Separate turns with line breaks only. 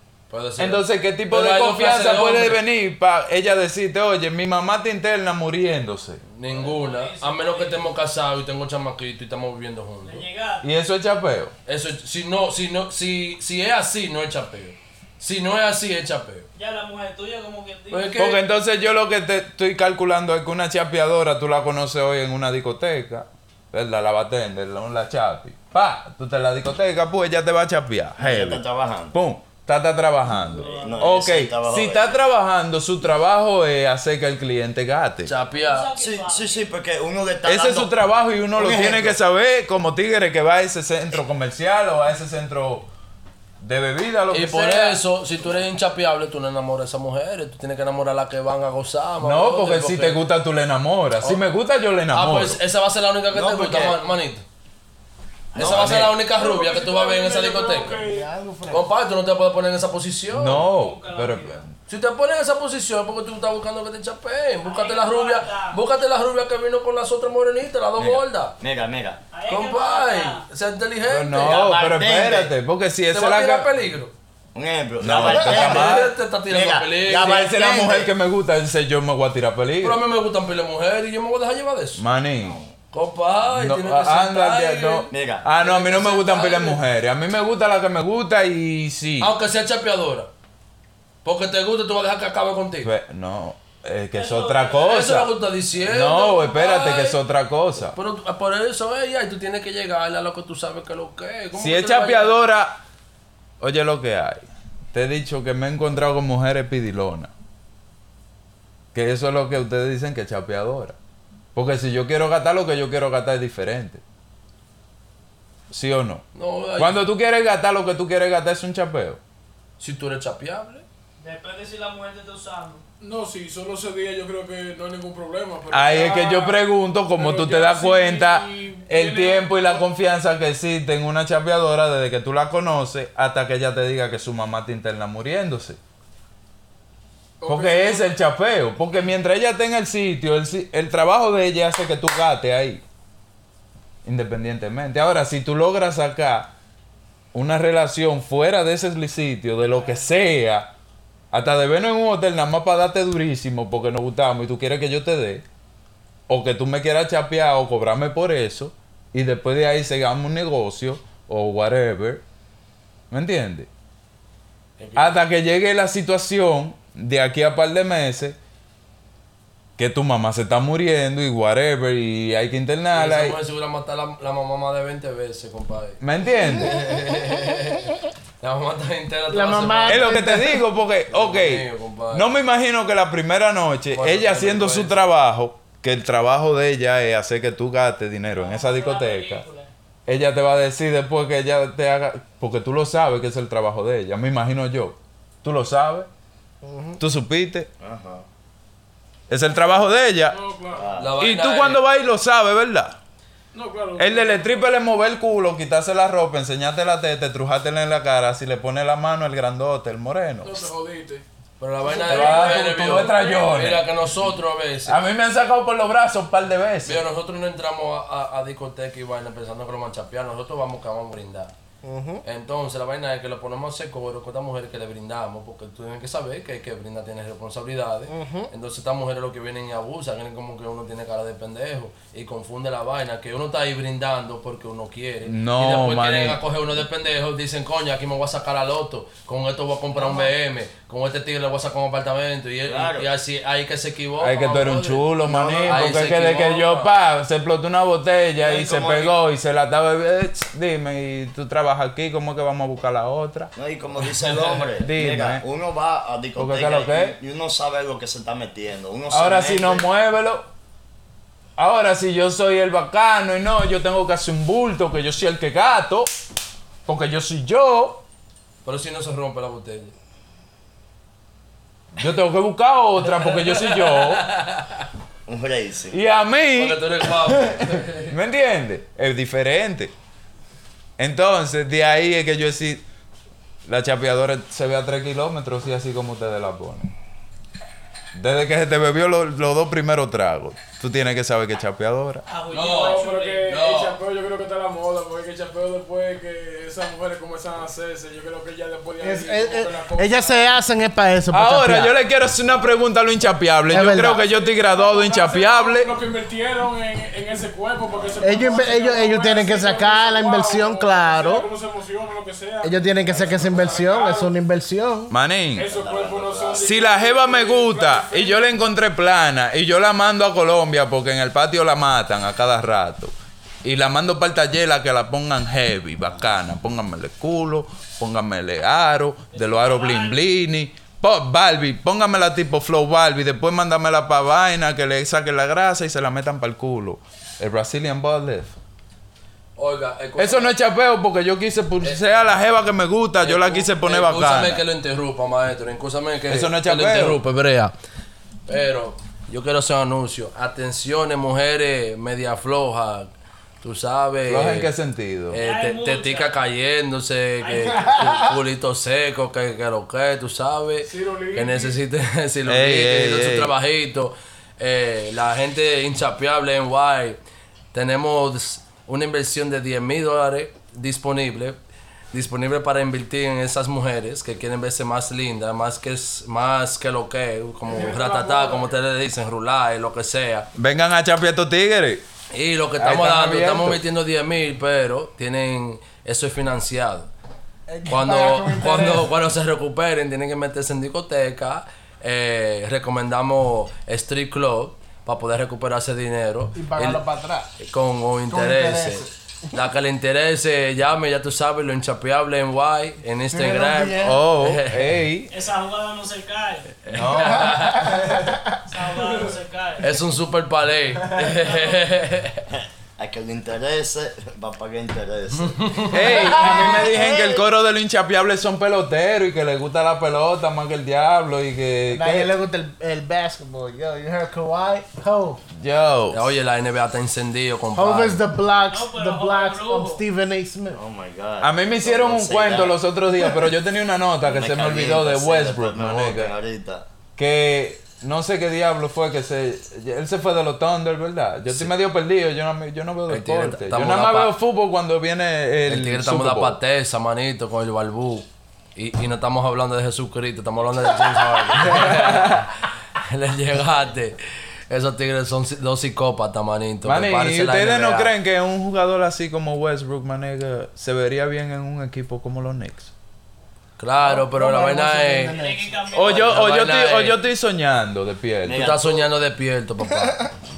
Puede ser.
Entonces, ¿qué tipo
Pero
de
hay dos clases
confianza
de
puede
hombres.
venir para ella decirte, oye, mi mamá está interna muriéndose?
Ninguna. A menos que estemos casados y tengo chamaquito y estamos viviendo juntos.
De llegar.
Y eso es chapeo.
Eso, es- si no, si no, si, si es así, no es chapeo. Si no es así, es chapeo.
Ya la mujer tuya como que dice,
Pero es que-
Porque entonces yo lo que te estoy calculando es que una chapeadora tú la conoces hoy en una discoteca, ¿verdad? La bartender, la, la chapi. Pa, tú te la discoteca, pues ella te va a chapear.
ya
heavy.
está trabajando.
Pum, está, está trabajando.
No,
ok,
ese es el trabajo
si
de
está
ella.
trabajando, su trabajo es hacer que el cliente gaste.
Chapea.
"Tú
Sí,
sabes
sí,
que
sí, porque uno le está
Ese es
dando-
su trabajo y uno
Un
lo tiene
ejemplo.
que saber como tigre que va a ese centro comercial o a ese centro de bebida, lo
Y
que
por
sea.
eso, si tú eres inchapeable, tú no enamoras a esas mujeres. Tú tienes que enamorar a las que van a gozar.
No, porque si te gusta tú le enamoras. Si me gusta yo le
Ah,
enamoro.
pues esa va a ser la única que
No,
te gusta,
porque-
man- manito. esa va a ser la única rubia que tú vas a ver en esa discoteca. Compadre, tú no te puedes poner en esa posición. oh.
No, pero
Si te pones en esa posición es porque tú estás buscando que te chapeen. Búscate la rubia, búscate la rubia que vino con las otras morenitas, las dos gordas.
Mira, mira.
Ahí es que
Compadre,
no está.
sea
pero
inteligente.
Pues no,
la
pero
bartender.
espérate, porque si
te
esa
va a
es la
tirar
ca-
peligro.
Un ejemplo.
No,
la
está
bartender.
mal.
Te está tirando
Mira,
peligro.
la
si esa es la
bartender.
mujer que me gusta, dice yo me voy a tirar
Pero a
peligro.
mí me gustan pile mujeres y yo me voy a dejar llevar de eso.
Manín.
Compadre,
No,
tienes que
ah, anda,
sentar,
ya, no.
eh.
Mira.
Ah, no, a mí no me gustan
sentar.
pelas mujeres. A mí me gusta la que me gusta y sí.
Aunque sea chapeadora. Porque te gusta, tú vas a dejar que acabe contigo.
Fe- No, es que es
Eso-
otra
Eso es
cosa.
lo que tú estás diciendo.
No, espérate, que
compadre.
es otra cosa.
Pero tú- ah, por eso, ella, y tú tienes que llegarle a lo que tú sabes que es lo que es. ¿Cómo
Si
que
es
tú le vas a llegar?
chapeadora, oye lo que hay. Te he dicho que me he encontrado con mujeres pidilonas. Que eso es lo que ustedes dicen que es chapeadora. Porque si yo quiero gastar, lo que yo quiero gastar es diferente. ¿Sí o no?
No, ay,
Cuando tú quieres gastar, lo que tú quieres gastar es un chapeo.
Si tú eres chapeable.
Depende si la mujer te está usando.
No, sí, solo ese día yo creo que no hay ningún problema. pero
Ahí
ya-
es que yo pregunto, como
pero
tú
ya
te das
sí
cuenta, el
tiene-
tiempo y la confianza que existe en una chapeadora desde que tú la conoces hasta que ella te diga que su mamá te interna muriéndose. Porque es el chapeo. Porque mientras ella esté en el sitio, el, si- el trabajo de ella hace que tú gates ahí. Independientemente. Ahora, si tú logras sacar una relación fuera de ese sitio, de lo que sea, hasta de vernos en un hotel, nada más para darte durísimo porque nos gustamos y tú quieres que yo te dé, o que tú me quieras chapear o cobrarme por eso, y después de ahí sigamos un negocio o whatever. ¿Me entiendes? Hasta que llegue la situación de aquí a par de meses que tu mamá se está muriendo y whatever y hay que internarla.
Esa
y-
mujer seguro va a matar la, la mamá más de 20 veces, compadre.
¿Me entiendes?
La mamá está entera. toda
La mamá-
es lo que te digo porque,
mío,
ok,
compadre.
no me imagino que la primera noche
Bueno,
ella
qué
haciendo su
vergüenza.
trabajo, que el trabajo de ella es hacer que tú gastes dinero en esa discoteca. Ella te va a decir después que ella te haga, porque tú lo sabes que es el trabajo de ella, me imagino yo. ¿Tú lo sabes? ¿Tú supiste?
Ajá.
Es el trabajo de ella.
No, claro.
La
Y
vaina
tú
es-
cuando vas y lo sabes, ¿verdad?
No, claro.
Eh.
El del stripper le mover el culo, quitarse la ropa, enseñarte la teta, trujártela en la cara, si le pone la mano el grandote, el moreno.
No te jodiste.
Pero la vaina
Te va a dar
mujeres,
tu- tu
viejo.
detrayón.
Mira que nosotros a veces.
A mí me han sacado por los brazos un par de veces.
Mira, nosotros no entramos a, a, a discoteca y vaina pensando que lo van a chapear, nosotros vamos que vamos a brindar. Entonces la vaina es que lo ponemos a hacer coro con esta mujer que le brindamos, porque tú tienes que saber que hay que brindar, tienes responsabilidades. Entonces estas mujeres lo que vienen y abusan, vienen como que uno tiene cara de pendejo y confunde la vaina, que uno está ahí brindando porque uno quiere.
No,
y después
maní.
quieren a coger uno de pendejo, dicen, coño, aquí me voy a sacar al loto, con esto voy a comprar un BM, con este tigre le voy a sacar un apartamento, y, y-
Claro.
y así hay que se equivoca.
Ay, que tú eres un
brother.
chulo,
No, no,
maní.
ahí
Porque
se
es que de que yo,
equivoca.
pa, se explotó una botella y
Ay,
se
como di-
pegó y se la estaba. eh, ch, Dime, y tú trabajas aquí, ¿cómo es que vamos a buscar la otra?
No, y como dice el hombre,
Dime. eh.
mira, uno va a
Porque ¿qué
discoteca
lo que
y, y uno sabe lo que se está metiendo. Uno se
Ahora si
mete.
no, muévelo. Ahora si yo soy el bacano y no, yo tengo que hacer un bulto, que yo soy el que gato, porque yo soy yo.
Pero si no se rompe la botella.
Yo tengo que buscar otra porque yo soy yo.
Un racing.
Y a mí,
Porque tú eres guapo.
¿me entiendes? Es diferente. Entonces, de ahí es que yo sí. La chapeadora se ve a 3 kilómetros y así como ustedes la ponen. Desde que se te bebió lo- los dos primeros tragos, tú tienes que saber que es chapeadora.
Ajuyó,
No, pero que
No.
el chapeo yo creo que está la moda, porque que el chapeo después que esas mujeres comienzan a hacerse, yo creo que ya después de ahí
Es-
como
es-
que
es-
la cosa-
ellas se hacen es para eso. pa'
Ahora,
chapear.
yo le quiero hacer una pregunta a lo inchapeable.
Es
yo
verdad.
creo que yo estoy graduado de inchapeable.
Lo que invirtieron en, en ese cuerpo, porque ese
Ellos
cuerpo
inve- ellos-
se-
ellos tienen que
así,
sacar la
wow,
inversión,
o
claro.
sea, cómo se emociona, lo que sea.
Ellos tienen que sacar esa inversión, es una inversión.
Manín,
Esos cuerpos no son. de-
si la jeva me gusta y yo la encontré plana y yo la mando a Colombia porque en el patio la matan a cada rato. Y la mando para el taller a que la pongan heavy, bacana. Pónganmele culo, pónganmele aro, de los aros blin blini. Po- Barbie, póngamela tipo flow Barbie, después mándamela para vaina, que le saquen la grasa y se la metan para el culo. El Brazilian Butt Lift.
Oiga, escúchame.
Eso no es chapeo porque yo quise pulsear a la jeva que me gusta, yo la quise poner
Escúchame
bacana.
que lo interrumpa, maestro. Escúchame que,
Eso no es
que lo
chapeo.
interrumpa, Brea. Pero yo quiero hacer un anuncio. Atenciones, mujeres media flojas. Tú sabes.
¿Floja en qué sentido?
eh,
Hay
te-
muchas.
tetica cayéndose, que, que culito seco, que, que lo que, tú sabes.
Cirolitis.
Que necesite si lo
Ey, ey,
su
ey.
trabajito. Eh, la gente inchapeable en Guay. Tenemos una inversión de 10 mil dólares disponible. Disponible para invertir en esas mujeres que quieren verse más lindas, más que, es- más que lo que, como ratatá, como ustedes le dicen, rulay, lo que sea.
Vengan a chapear estos tigres.
Y lo que
Ahí
estamos
están
dando,
abiertos.
estamos metiendo 10 mil, pero tienen, eso es financiado. Cuando, cuando, cuando se recuperen, tienen que meterse en discoteca. Eh, recomendamos Street Club para poder recuperar ese dinero. Y
pagarlo para atrás.
Con, con intereses.
intereses.
La que le interese, llame, ya tú sabes, lo inchapeable en Y, en Instagram.
bien.
Oh, hey.
esa jugada no se cae. Esa jugada no se cae.
Es un super palé.
A que le interese, va a pagar interés.
Hey, a mí me dijeron que el coro de los inchapeables son peloteros y que les gusta la pelota más que el diablo y que...
A nadie
que-
le gusta el, el basketball. Yo, you heard Kawhi? Ho.
Yo.
Oye, la NBA está encendido,
Ho
compadre.
is the blocks,
No, pero
the
Ho
blocks
Brujo.
of Stephen A. Smith.
Oh my god.
A mí me hicieron un
Sí,
cuento
da.
los otros días, pero yo tenía una nota que se me
calienta,
olvidó de
sí,
Westbrook,
después me
manica.
botan ahorita.
que no sé qué diablo fue que se él se fue de los Thunder, ¿verdad? Yo estoy medio perdido, yo no, me- yo no veo
El tigre
deporte.
está
Yo nada más
mudado pa-
veo fútbol cuando viene el,
El tigre está
Super
mudado
Bowl.
para Tesa, manito, con el barbú. Y, y no estamos hablando de Jesucristo, estamos hablando de James Harden. Le llegaste. Esos tigres son si- dos psicópatas, manito.
Maní,
Prepárese
¿y
la
ustedes no
NBA.
creen que un jugador así como Westbrook, manega, se vería bien en un equipo como los Knicks?
Claro, pero la vaina es.
Tiene que cambiar.
O yo,
La
o yo,
vaina
estoy, o
es-
yo estoy soñando de
Tú
piel.
Mira.
estás soñando despierto, papá.